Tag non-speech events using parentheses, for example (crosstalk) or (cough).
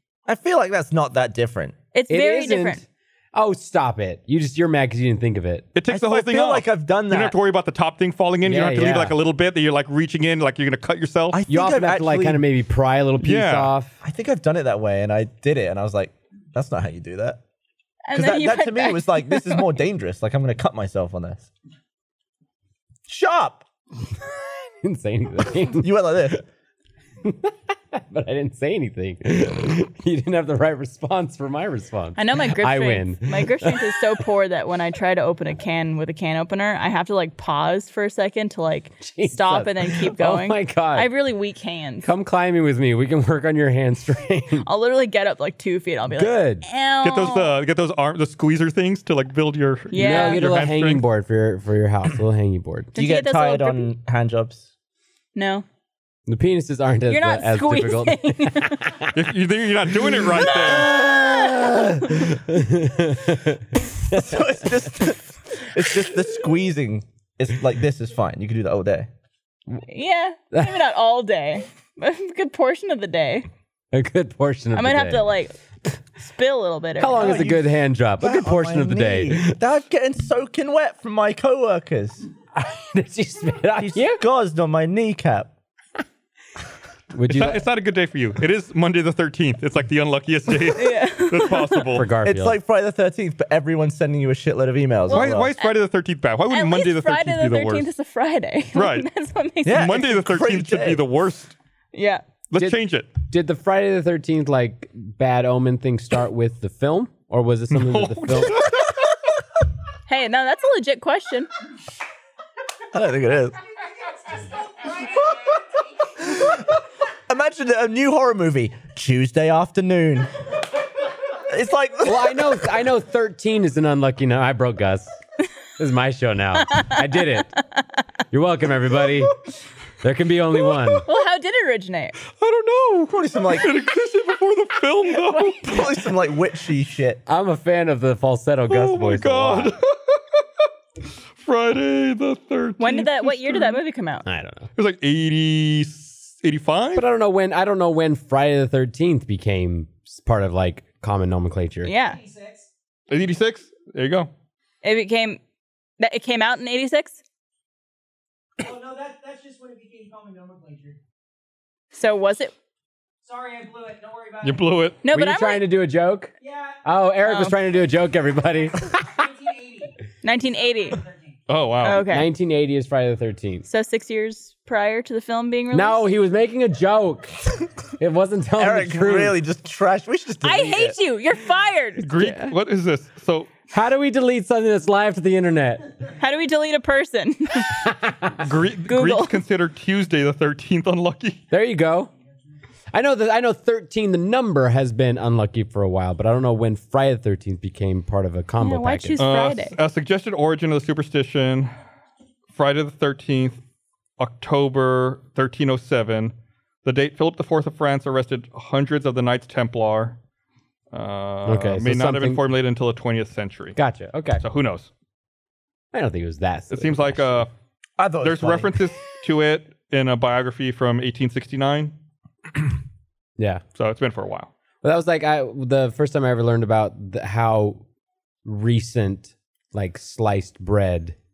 I feel like that's not that different. It's It very isn't- different. Oh, stop it! You just you're mad because you didn't think of it. It takes I, the whole I thing feel off. like I've done you that. don't have to worry about the top thing falling in. you Yeah, don't have to leave yeah. like a little bit that you're like reaching in, like you're gonna cut yourself. I think You often I've have to actually, like kind of maybe pry a little piece Yeah. off. (laughs) I think I've done it that way, and I did it, and I was like, "That's not how you do that." Because And then that, you that went to me back. was like, "This is more dangerous. Like I'm going to cut myself on this." Sharp. didn't say (laughs) anything, (laughs) You went like this. but I didn't say anything. (laughs) you didn't have the right response for my response. I know my grip (laughs) I strength. win. My grip strength is so poor that when I try to open a can with a can opener, I have to like pause for a second to like stop and then keep (laughs) Oh going. my God. I have really weak hands. Come climbing with me. We can work on your (laughs) hand strength. I'll literally get up like two feet. I'll be Good. like, Ow. get those uh, get those arm the squeezer things to like build your Yeah. No, get a Your little hand hanging strength? board for your for your house. A little hanging board. Did Do you, you get, get those tired little on hand jobs? no, The penises aren't as, you're not uh, as difficult. squeezing. If you- you're not doing it right then. (laughs) So it's just, it's just the squeezing. It's like this is fine. You can do that all day. yeah, maybe not all day, (laughs) but a good portion of the day. (laughs) a good portion of I might the have day. to like spill a little bit. every How long now Oh, is a good hand job? A good portion of the (laughs) day. I'm getting soaking wet from my coworkers. Did you spit on He's you? scozzed on my kneecap. (laughs) Would It's you not, it's not a good day for you. It is Monday the 13th. It's like the unluckiest (laughs) day (laughs) that's possible. for Garfield? It's like Friday the Thirteenth, but everyone's sending you a shitload of emails. Why, as well. why is Friday the 13th bad? Why would At Monday least the 13th Friday the be the 13th worst? is a Friday. (laughs) Like, Right. That's what makes Yeah. it. Monday the It's a great 13th should day. be the worst. Yeah. Let's Did- change it. Did the Friday the Thirteenth like bad omen thing start with the film, or was it something that the film? (laughs) Hey, no, that's a legit question. I don't think it (laughs) is. Imagine a new horror movie Tuesday afternoon. It's like Well, (laughs) I know, I know, thirteen is an unlucky number. I broke Gus. This is my show now. I did it. You're welcome, everybody. There can be only one. Well, how did it originate? I don't know. probably some like It existed before the film, (laughs) though. probably some like witchy shit. I'm a fan of the falsetto Gus oh my voice. a lot. god. Friday the 13th. When did that? What is year did that movie come out? I don't know, It was like 80, 85? but I don't know when. I don't know when Friday the Thirteenth became s- part of like common nomenclature. Yeah, 86? There you go. it became. That it came out in '86. Oh no, that that's just when it became common nomenclature. So was it? Sorry, I blew it. Don't worry about You it. blew it. No, Were but you I'm trying like, to do a joke? yeah, Oh, Eric Um, was Oh. trying to do a (laughs) joke. Everybody. 1980. 1980. Oh, wow. okay. 1980 is Friday the Thirteenth. So six years prior to the film being released. No, he was making (laughs) a joke. it wasn't telling Eric the truth. really just trash. We should just. I delete hate it. you. You're fired. Greek, what is this? So, How do we delete something that's live to the internet? How do we delete a person? (laughs) Gre- Greeks consider Tuesday the 13th unlucky. There you go. I know that I know 13 the number has been unlucky for a while, but I don't know when Friday the 13th became part of a combo Yeah, why package. choose Friday? Uh, A suggested origin of the superstition Friday the 13th, October 1307. The date Philip IV of France arrested hundreds of the Knights Templar. Uh, Okay, so may not have something- been formulated until the 20th century. gotcha. Okay. So who knows? I don't think it was that. It silly. seems like uh, I thought it was there's funny. references to it in a biography from 1869. Yeah. So it's been for a while. Well, that was like I the first time I ever learned about the, how recent like sliced bread